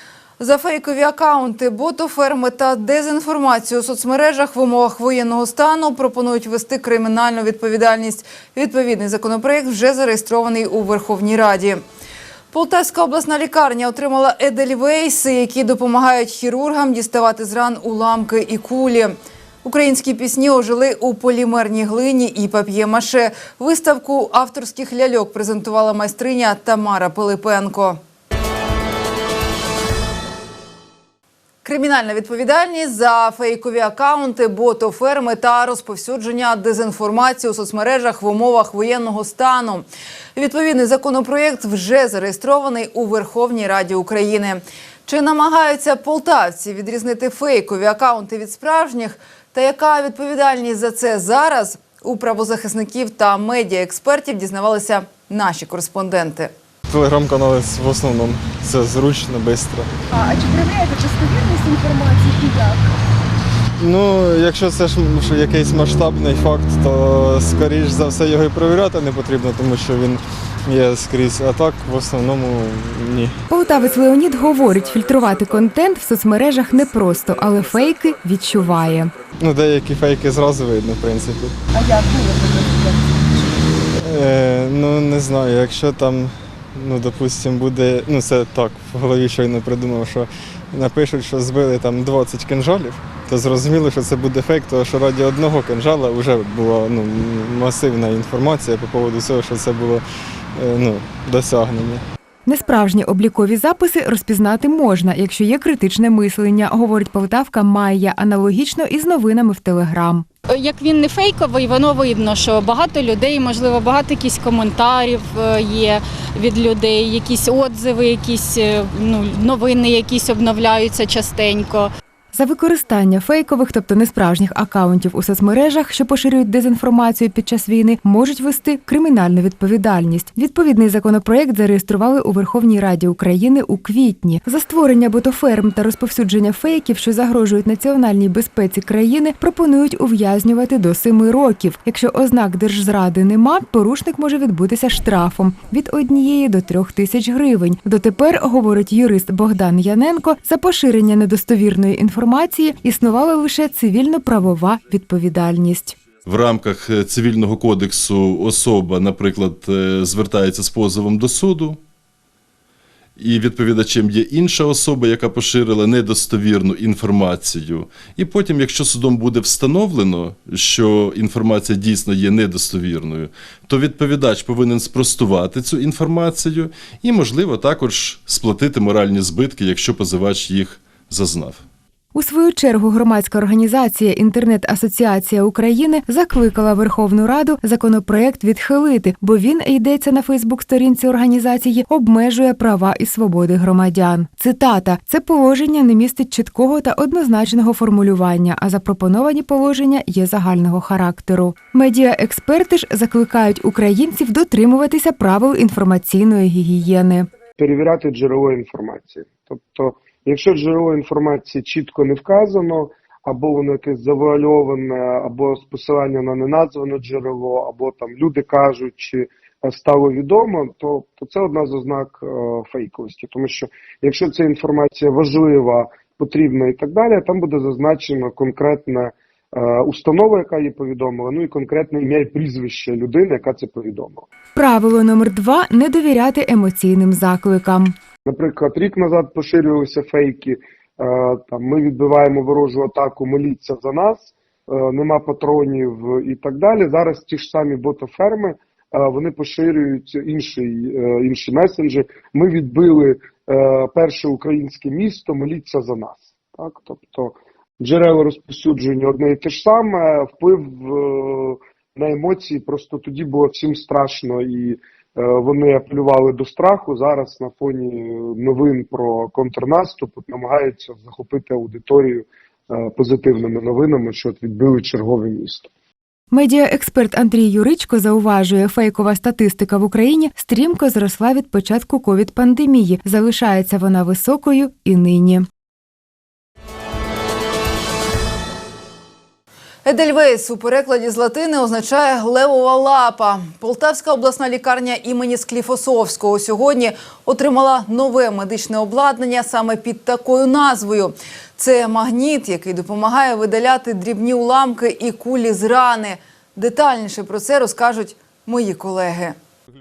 За фейкові акаунти, ботоферми та дезінформацію у соцмережах в умовах воєнного стану пропонують ввести кримінальну відповідальність. Відповідний законопроект вже зареєстрований у Верховній Раді. Полтавська обласна лікарня отримала едельвейси, які допомагають хірургам діставати з ран уламки і кулі. Українські пісні ожили у полімерній глині і пап'є-маше. Виставку авторських ляльок презентувала майстриня Тамара Пилипенко. Кримінальна відповідальність за фейкові акаунти, ботоферми та розповсюдження дезінформації у соцмережах в умовах воєнного стану. Відповідний законопроєкт вже зареєстрований у Верховній Раді України. Чи намагаються полтавці відрізнити фейкові акаунти від справжніх? Та яка відповідальність за це зараз у правозахисників та медіаекспертів дізнавалися наші кореспонденти. Телеграм-канали в основному. Це зручно, швидко. А, а чи перевіряєте достовірність інформації і як? Ну, якщо це ж якийсь масштабний факт, то скоріш за все його і перевіряти не потрібно, тому що він є скрізь. А так в основному ні. Полтавець Леонід говорить, фільтрувати контент в соцмережах непросто, але фейки відчуває. Ну, деякі фейки зразу видно, в принципі. А як було? Е, ну, не знаю, якщо там, ну, допустим, буде, ну це так, в голові щойно придумав, що напишуть, що збили там 20 кинжалів, то зрозуміло, що це буде фейк, тому що раді одного кинжала вже була ну, масивна інформація по поводу цього, що це було ну, досягнення. Несправжні облікові записи розпізнати можна, якщо є критичне мислення, говорить Полтавка Майя, аналогічно із новинами в Телеграм. Як він не фейковий, воно видно, що багато людей, можливо, багато якісь коментарів е, є від людей, якісь отзиви, якісь е, ну, новини, якісь обновляються частенько. За використання фейкових, тобто несправжніх акаунтів у соцмережах, що поширюють дезінформацію під час війни, можуть вести кримінальну відповідальність. Відповідний законопроект зареєстрували у Верховній Раді України у квітні. За створення ботоферм та розповсюдження фейків, що загрожують національній безпеці країни, пропонують ув'язнювати до семи років. Якщо ознак держзради нема, порушник може відбутися штрафом від однієї до трьох тисяч гривень. Дотепер, говорить юрист Богдан Яненко, за поширення недостовірної інформації існувала лише цивільно-правова відповідальність. В рамках е, цивільного кодексу особа, наприклад, е, звертається з позовом до суду, і відповідачем є інша особа, яка поширила недостовірну інформацію. І потім, якщо судом буде встановлено, що інформація дійсно є недостовірною, то відповідач повинен спростувати цю інформацію і, можливо, також сплатити моральні збитки, якщо позивач їх зазнав. У свою чергу громадська організація Інтернет-асоціація України закликала Верховну Раду законопроект відхилити, бо він йдеться на Фейсбук-сторінці організації, обмежує права і свободи громадян. Цитата: це положення не містить чіткого та однозначного формулювання, а запропоновані положення є загального характеру. Медіаексперти ж закликають українців дотримуватися правил інформаційної гігієни. перевіряти джерело інформації. Тобто, якщо джерело інформації чітко не вказано, або воно якесь завуальоване, або з посилання на неназване джерело, або там люди кажуть, чи е, стало відомо, то, то це одна з ознак е, фейковості. Тому що якщо ця інформація важлива, потрібна і так далі, там буде зазначено конкретна е, установа, яка її повідомила, ну і конкретне ім'я і прізвище людини, яка це повідомила. Правило номер два не довіряти емоційним закликам. Наприклад, рік назад поширювалися фейки. е, Там ми відбиваємо ворожу атаку, моліться за нас, е, нема патронів і так далі. Зараз ті ж самі ботоферми е, вони поширюють інший, е, інші месенджі. Ми відбили перше українське місто, моліться за нас. Так, тобто джерела розповсюдження одне і те ж саме, вплив на емоції. Просто тоді було всім страшно і. Е, Вони апелювали до страху. Зараз на фоні новин про контрнаступ намагаються захопити аудиторію е, позитивними новинами, що відбили чергове місто. Медіаексперт Андрій Юричко зауважує, фейкова статистика в Україні стрімко зросла від початку ковід-пандемії. Залишається вона високою і нині. Едельвейс у перекладі з латини означає левова лапа. Полтавська обласна лікарня імені Скліфосовського сьогодні отримала нове медичне обладнання саме під такою назвою. Це магніт, який допомагає видаляти дрібні уламки і кулі з рани. Детальніше про це розкажуть мої колеги.